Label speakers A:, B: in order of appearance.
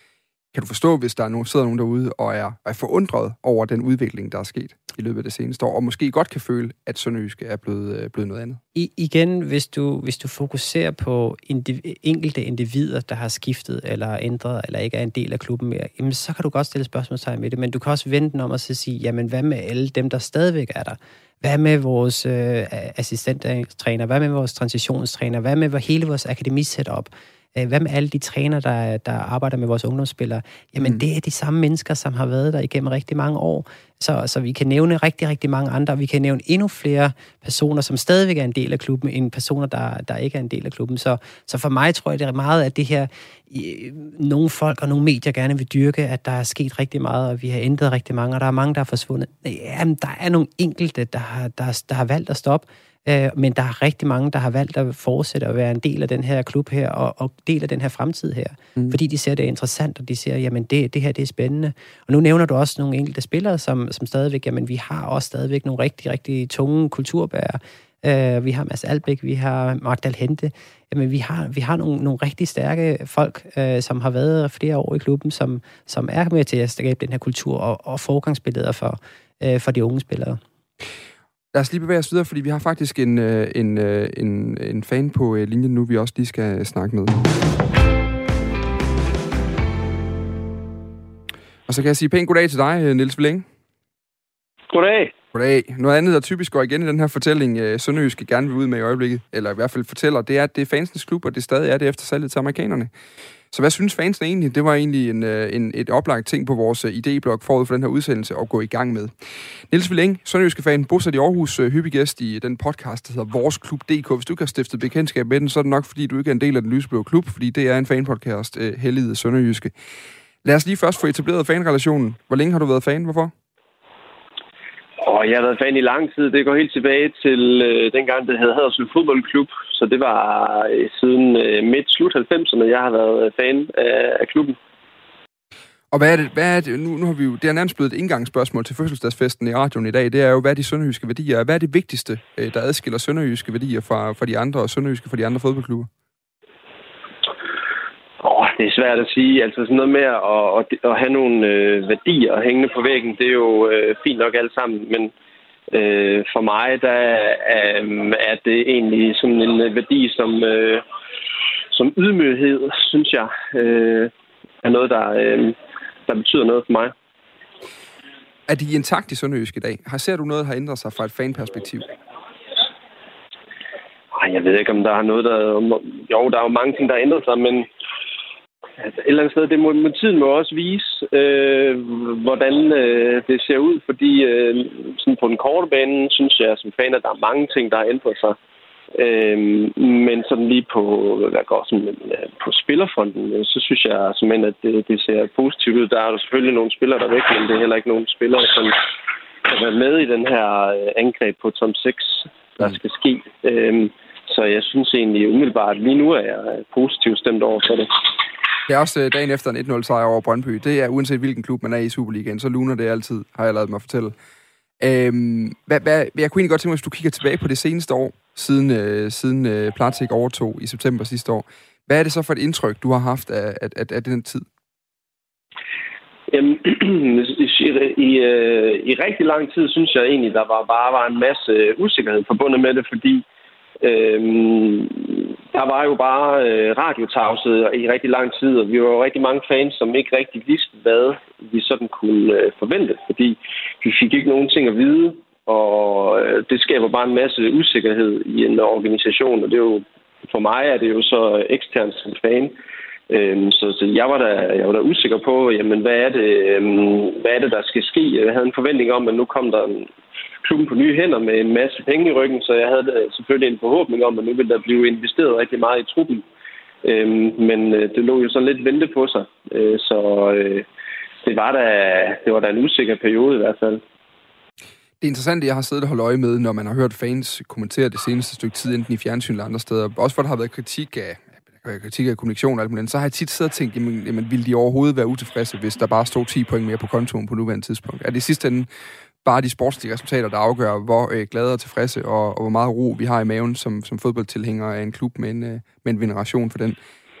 A: Kan du forstå, hvis der er nogen, sidder nogen derude og er, er forundret over den udvikling, der er sket i løbet af det seneste år, og måske godt kan føle, at Sønderjyske er blevet, øh, blevet noget andet?
B: I, igen, hvis du, hvis du fokuserer på indiv, enkelte individer, der har skiftet eller ændret, eller ikke er en del af klubben mere, jamen, så kan du godt stille spørgsmålstegn med det, men du kan også vente om og sige, jamen hvad med alle dem, der stadigvæk er der? Hvad med vores øh, assistenttræner? Hvad med vores transitionstræner? Hvad med hele vores akademisetup? op? Hvad med alle de træner, der, der arbejder med vores ungdomsspillere? Jamen, mm. det er de samme mennesker, som har været der igennem rigtig mange år. Så, så vi kan nævne rigtig, rigtig mange andre. Vi kan nævne endnu flere personer, som stadigvæk er en del af klubben, end personer, der, der ikke er en del af klubben. Så, så for mig tror jeg, det er meget af det her, nogle folk og nogle medier gerne vil dyrke, at der er sket rigtig meget, og vi har ændret rigtig mange, og der er mange, der er forsvundet. Jamen, der er nogle enkelte, der har, der, der har valgt at stoppe. Øh, men der er rigtig mange, der har valgt at fortsætte at være en del af den her klub her, og, og del af den her fremtid her. Mm. Fordi de ser, det er interessant, og de ser, jamen det, det her, det er spændende. Og nu nævner du også nogle enkelte spillere, som, som stadigvæk, jamen vi har også stadigvæk nogle rigtig, rigtig tunge kulturbærere. Uh, vi har Mads Albæk, vi har Magdal Hente. Jamen, vi har, vi har nogle, nogle rigtig stærke folk, uh, som har været flere år i klubben, som, som er med til at skabe den her kultur og, og forgangsbilleder for, uh, for de unge spillere.
A: Lad os lige bevæge os videre, fordi vi har faktisk en, øh, en, øh, en, en fan på øh, linjen nu, vi også lige skal snakke med. Og så kan jeg sige pænt goddag til dig, Niels Villeng.
C: Goddag.
A: Goddag. Noget andet, der typisk går igen i den her fortælling, Sønderjyske gerne vil ud med i øjeblikket, eller i hvert fald fortæller, det er, at det er fansens klub, og det stadig er det efter salget til amerikanerne. Så hvad synes fansene egentlig? Det var egentlig en, øh, en, et oplagt ting på vores øh, idéblok forud for den her udsendelse at gå i gang med. Niels Villeng, Sønderjyske fan, bosat i Aarhus, øh, hyppig gæst i den podcast, der hedder Vores Klub DK. Hvis du ikke har stiftet bekendtskab med den, så er det nok, fordi du ikke er en del af den lysblå klub, fordi det er en fanpodcast, Helligede Sønderjyske. Lad os lige først få etableret fanrelationen. Hvor længe har du været fan? Hvorfor?
C: Og jeg har været fan i lang tid. Det går helt tilbage til øh, dengang, det hed Haderslev Fodboldklub. Så det var øh, siden øh, midt-slut 90'erne, jeg har været øh, fan af, af klubben.
A: Og hvad er det, hvad er det nu, nu har vi jo, det er nærmest blevet et indgangsspørgsmål til fødselsdagsfesten i radioen i dag, det er jo, hvad er de sønderjyske værdier, hvad er det vigtigste, øh, der adskiller sønderjyske værdier fra, fra de andre, og sønderjyske fra de andre fodboldklubber?
C: Det er svært at sige. Altså sådan noget med at, at, at have nogle øh, værdier hængende på væggen, det er jo øh, fint nok alt sammen. Men øh, for mig, der er, er det egentlig sådan en værdi, som, øh, som ydmyghed, synes jeg, øh, er noget, der, øh, der betyder noget for mig.
A: Er de intakt i Sønderjysk i dag? Har Ser du noget, der har ændret sig fra et fanperspektiv?
C: Jeg ved ikke, om der er noget, der... Jo, der er jo mange ting, der har ændret sig, men Altså, et eller andet sted, det må, må tiden må også vise, øh, hvordan øh, det ser ud, fordi øh, sådan på den korte bane, synes jeg som fan, at der er mange ting, der har ændret sig. Øh, men sådan lige på, hvad går sådan, øh, på spillerfronten, øh, så synes jeg simpelthen, at det, det ser positivt ud. Der er selvfølgelig nogle spillere, der er væk, men det er heller ikke nogen spillere, som kan være med i den her øh, angreb på Tom 6, der mm. skal ske. Øh, så jeg synes egentlig umiddelbart, lige nu er jeg positivt stemt over for det.
A: Det er også øh, dagen efter en 1-0 sejr over Brøndby. Det er uanset hvilken klub man er i Superligaen, så luner det altid, har jeg lavet mig fortælle. Øhm, hvad, hvad, jeg kunne egentlig godt tænke mig, hvis du kigger tilbage på det seneste år, siden, øh, siden øh, Platik overtog i september sidste år. Hvad er det så for et indtryk, du har haft af, af, af, af den tid?
C: Jamen, i, i, øh, i rigtig lang tid synes jeg egentlig, der var bare var en masse øh, usikkerhed forbundet med det, fordi Øhm, der var jo bare øh, radiotavset i rigtig lang tid, og vi var jo rigtig mange fans, som ikke rigtig vidste, hvad vi sådan kunne øh, forvente, fordi vi fik ikke nogen ting at vide, og øh, det skaber bare en masse usikkerhed i en organisation, og det er jo, for mig er det jo så eksternt som fan. Øhm, så, så jeg var da jeg var da usikker på, jamen hvad er det, øhm, hvad er det der skal ske? Jeg havde en forventning om, at nu kom der en klubben på nye hænder med en masse penge i ryggen, så jeg havde selvfølgelig en forhåbning om, at nu ville der blive investeret rigtig meget i truppen. Øhm, men øh, det lå jo så lidt vente på sig, øh, så øh, det var da det var da en usikker periode i hvert fald.
A: Det er interessant, jeg har siddet og holdt øje med, når man har hørt fans kommentere det seneste stykke tid, enten i fjernsyn eller andre steder. Også hvor der har været kritik af, kritik af kommunikation og alt muligt, så har jeg tit siddet og tænkt, jamen, jamen ville de overhovedet være utilfredse, hvis der bare stod 10 point mere på kontoen på nuværende tidspunkt? Er det i sidste ende bare de sportslige resultater, der afgør, hvor øh, glade og tilfredse og, og hvor meget ro vi har i maven som, som fodboldtilhængere af en klub med en, øh, med en veneration for den.